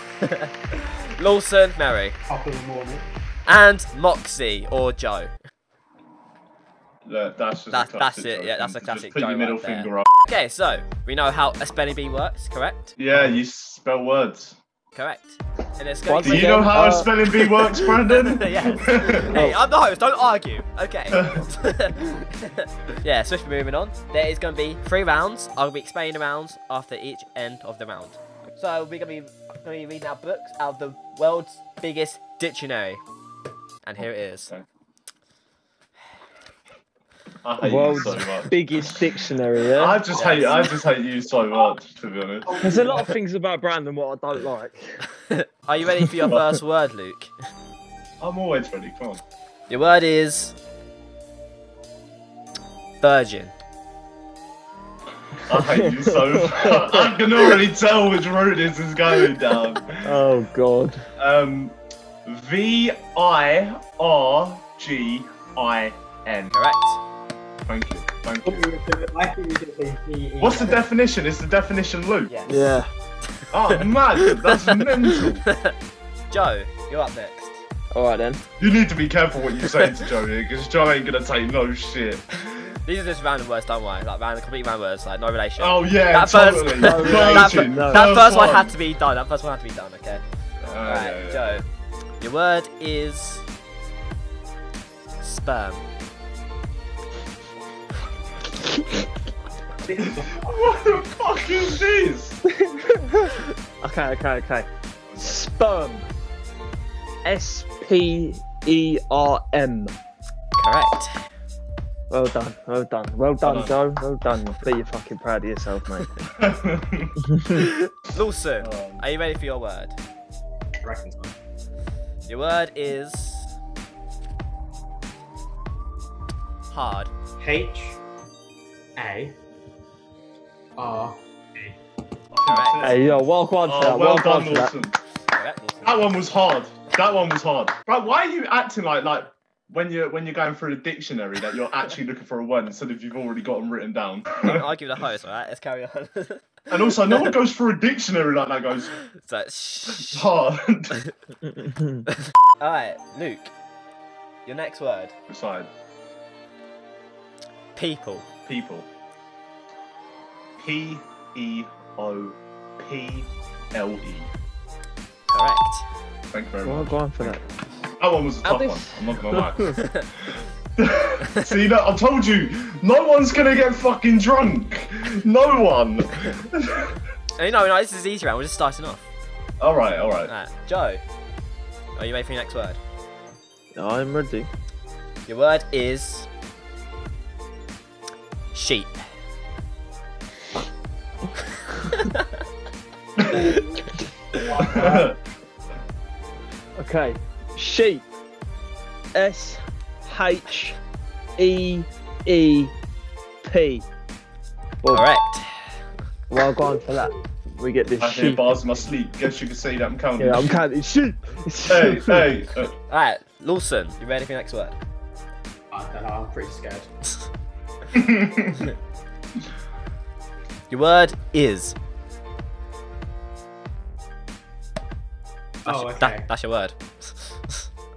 here. Lawson, Mary, Top of the morning. and Moxie or Joe. Look, that's just That- a classic that's it, joke. yeah, that's a Just classic Put your middle right finger up. Okay, so we know how a spelling bee works, correct? Yeah, you spell words. Correct. And it's Once Do going you again, know how uh, a spelling bee works, Brandon? yes. Hey, I'm the host, don't argue. Okay. yeah, swiftly moving on. There is going to be three rounds. I'll be explaining the rounds after each end of the round. So we're going to be, going to be reading our books out of the world's biggest dictionary. And here it is. Okay. I hate World's you so much. biggest dictionary, yeah? I just hate. I just hate you so much, to be honest. There's a lot of things about Brandon what I don't like. Are you ready for your first word, Luke? I'm always ready. Come on. Your word is virgin. I hate you so much. I can already tell which route this is going down. Oh god. Um, V I R G I N. Correct. Thank you. Thank you. think we could- I think we could say VE. What's the definition? Is the definition Luke? Yes. Yeah. Oh man, that's mental. Joe, you're up next. Alright then. You need to be careful what you say to Joe here, because Joe ain't gonna take no shit. These are just random words, don't worry. Like random, complete random words, like no relation. Oh yeah, That first- totally. No, that, no. that first one one. had to be done. That first one had to be done. Okay. Ah, Alright, yeah, yeah. Joe. Your word is sperm. What the fuck is this? Okay, okay, okay. Sperm. S P E R M. Correct. Well done, well done, well done, Well Joe. Well done. Be you fucking proud of yourself, mate. Lawson, Um, are you ready for your word? Reckon so. Your word is hard. H A R. Correct. Hey, yo, well done for Oh, that. well Well done done, for that. Correct, Lawson. That one was hard. That one was hard. But why are you acting like like when you're when you're going through the dictionary that you're actually looking for a word instead of you've already got them written down? I'll give the host, alright? Let's carry on. and also, no one goes through a dictionary like that. Goes so, shh. hard. Alright, Luke. Your next word. Beside People. people. P E O P L E. Correct. Thank you very well, much. go on for that. That one was a How tough one. I'm not gonna lie. See that? I told you, no one's gonna get fucking drunk. No one. No, no, this is easy round. We're just starting off. all right, all right. Alright, Joe. Are you ready for your next word? I'm ready. Your word is sheep. Okay. Sheep. S H E E P. Well, Correct. well gone for that. We get this I hear sheep. bars in my sleep. Guess you can say that I'm counting. Yeah, I'm counting sheep. Hey, hey. Uh, Alright, Lawson, you ready for your next word? I don't know. I'm pretty scared. Your word is. That's, Oh, your- okay. that- that's your word.